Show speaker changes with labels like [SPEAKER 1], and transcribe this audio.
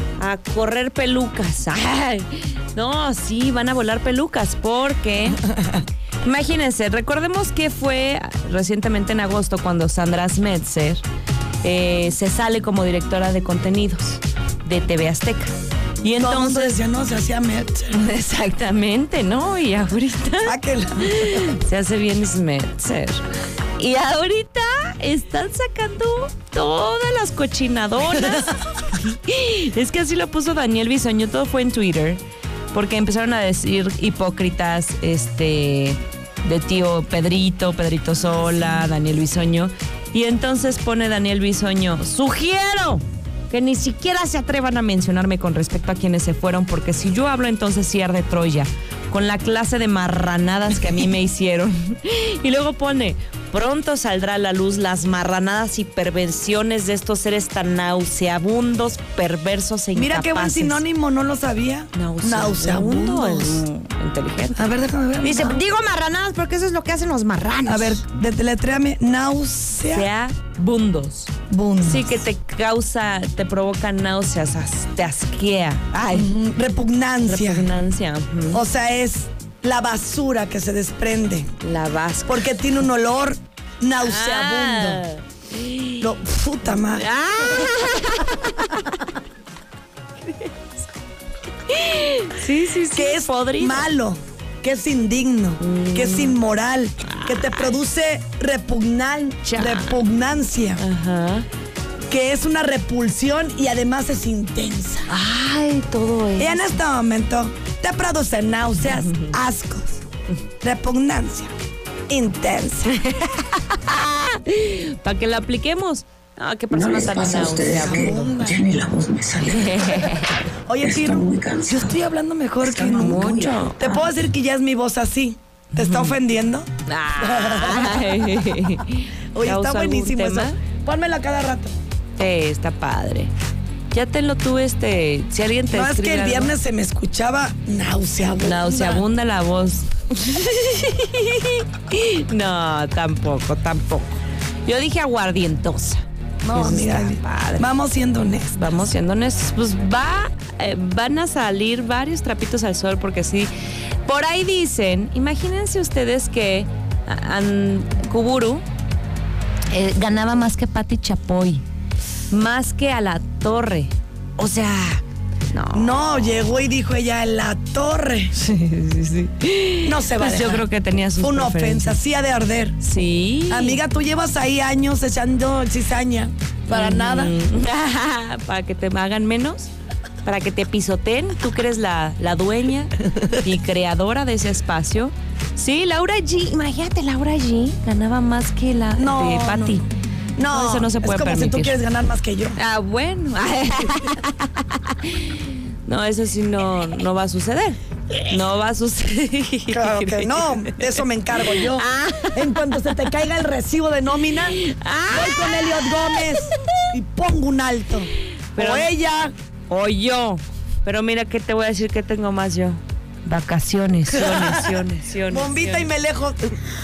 [SPEAKER 1] a correr pelucas. Ay, no, sí, van a volar pelucas porque... Imagínense, recordemos que fue recientemente en agosto cuando Sandra Smetzer eh, se sale como directora de contenidos de TV Azteca. Y
[SPEAKER 2] Todo el mundo
[SPEAKER 1] entonces...
[SPEAKER 2] decía, no, se hacía Metzer.
[SPEAKER 1] Exactamente, ¿no? Y ahorita...
[SPEAKER 2] Sáquela.
[SPEAKER 1] Se hace bien Smetzer. Y ahorita están sacando todas las cochinadoras. es que así lo puso Daniel Bisoño, todo fue en Twitter. Porque empezaron a decir hipócritas, este, de tío Pedrito, Pedrito Sola, Daniel Bisoño. Y entonces pone Daniel Bisoño, sugiero que ni siquiera se atrevan a mencionarme con respecto a quienes se fueron, porque si yo hablo entonces cierde Troya, con la clase de marranadas que a mí me hicieron. Y luego pone, pronto saldrá a la luz las marranadas y pervenciones de estos seres tan nauseabundos, perversos e
[SPEAKER 2] Mira
[SPEAKER 1] incapaces.
[SPEAKER 2] qué buen sinónimo, no lo sabía.
[SPEAKER 1] Nauseabundos. Mm, Inteligente.
[SPEAKER 2] A ver, déjame ver.
[SPEAKER 1] Dice,
[SPEAKER 2] Nau-
[SPEAKER 1] digo marranadas porque eso es lo que hacen los marranos.
[SPEAKER 2] A ver, de- deletréame. Náusea.
[SPEAKER 1] Sea bundos.
[SPEAKER 2] Bun.
[SPEAKER 1] Sí, que te causa, te provoca náuseas, as- te asquea. Ay,
[SPEAKER 2] Ujú, Repugnancia.
[SPEAKER 1] repugnancia. ujú.
[SPEAKER 2] O sea, es la basura que se desprende.
[SPEAKER 1] La vas
[SPEAKER 2] Porque tiene un olor
[SPEAKER 1] Ah.
[SPEAKER 2] nauseabundo. Lo, puta madre.
[SPEAKER 1] Sí, sí, sí.
[SPEAKER 2] que es
[SPEAKER 1] podrido.
[SPEAKER 2] malo, que es indigno, que
[SPEAKER 1] Mm.
[SPEAKER 2] es inmoral, que te produce repugnan-
[SPEAKER 1] Cha.
[SPEAKER 2] repugnancia,
[SPEAKER 1] Ajá.
[SPEAKER 2] que es una repulsión y además es intensa.
[SPEAKER 1] Ay, todo
[SPEAKER 2] Y en
[SPEAKER 1] eso.
[SPEAKER 2] este momento te produce náuseas, ascos, repugnancia, intensa.
[SPEAKER 1] Para que la apliquemos. Ah, qué persona tan nauseabunda.
[SPEAKER 3] ya ni la voz me sale.
[SPEAKER 2] Oye,
[SPEAKER 3] Estoy
[SPEAKER 2] Tiro,
[SPEAKER 3] muy cansada.
[SPEAKER 2] yo estoy hablando mejor que nunca.
[SPEAKER 1] mucho.
[SPEAKER 2] Te puedo decir que ya es mi voz así. ¿Te está ofendiendo?
[SPEAKER 1] Ay.
[SPEAKER 2] Oye,
[SPEAKER 1] ¿Causa
[SPEAKER 2] está
[SPEAKER 1] algún
[SPEAKER 2] buenísimo eso.
[SPEAKER 1] tema?
[SPEAKER 2] Pónmela cada rato.
[SPEAKER 1] Sí, está padre. Ya te lo tuve este. Si alguien te
[SPEAKER 2] No, es que
[SPEAKER 1] escribe
[SPEAKER 2] el
[SPEAKER 1] algo,
[SPEAKER 2] viernes se me escuchaba nauseabunda.
[SPEAKER 1] Nauseabunda la voz. no, tampoco, tampoco. Yo dije aguardientosa.
[SPEAKER 2] No,
[SPEAKER 1] Eso
[SPEAKER 2] mira,
[SPEAKER 1] está padre.
[SPEAKER 2] vamos siendo honestos.
[SPEAKER 1] Vamos siendo honestos, pues va, eh, van a salir varios trapitos al sol porque sí. Por ahí dicen, imagínense ustedes que a- an- Kuburu eh, ganaba más que Patti Chapoy, más que a la torre. O sea, no.
[SPEAKER 2] No, llegó y dijo ella en la torre.
[SPEAKER 1] Sí, sí, sí.
[SPEAKER 2] No se va a
[SPEAKER 1] Pues yo
[SPEAKER 2] dejar.
[SPEAKER 1] creo que tenía sus
[SPEAKER 2] Fue una ofensa,
[SPEAKER 1] preferencias.
[SPEAKER 2] sí ha de arder.
[SPEAKER 1] Sí.
[SPEAKER 2] Amiga, tú llevas ahí años echando cizaña. Para
[SPEAKER 1] Mm.
[SPEAKER 2] nada.
[SPEAKER 1] para que te hagan menos, para que te pisoteen. Tú que eres la, la dueña y creadora de ese espacio. Sí, Laura G. Imagínate, Laura G. ganaba más que la
[SPEAKER 2] No,
[SPEAKER 1] de
[SPEAKER 2] no,
[SPEAKER 1] Patty.
[SPEAKER 2] No,
[SPEAKER 1] eso no se puede
[SPEAKER 2] es como si tú
[SPEAKER 1] permitir.
[SPEAKER 2] quieres ganar más que yo.
[SPEAKER 1] Ah, bueno. no, eso sí no, no va a suceder. No va a suceder.
[SPEAKER 2] Claro que no, de eso me encargo yo.
[SPEAKER 1] Ah.
[SPEAKER 2] En cuanto se te caiga el recibo de nómina,
[SPEAKER 1] Ah.
[SPEAKER 2] voy con Eliot Gómez y pongo un alto.
[SPEAKER 1] Pero-
[SPEAKER 2] o ella,
[SPEAKER 1] O yo. Pero mira que te voy a decir que tengo más yo. Vacaciones, siones, siones, siones,
[SPEAKER 2] bombita y
[SPEAKER 1] siones.
[SPEAKER 2] me lejos,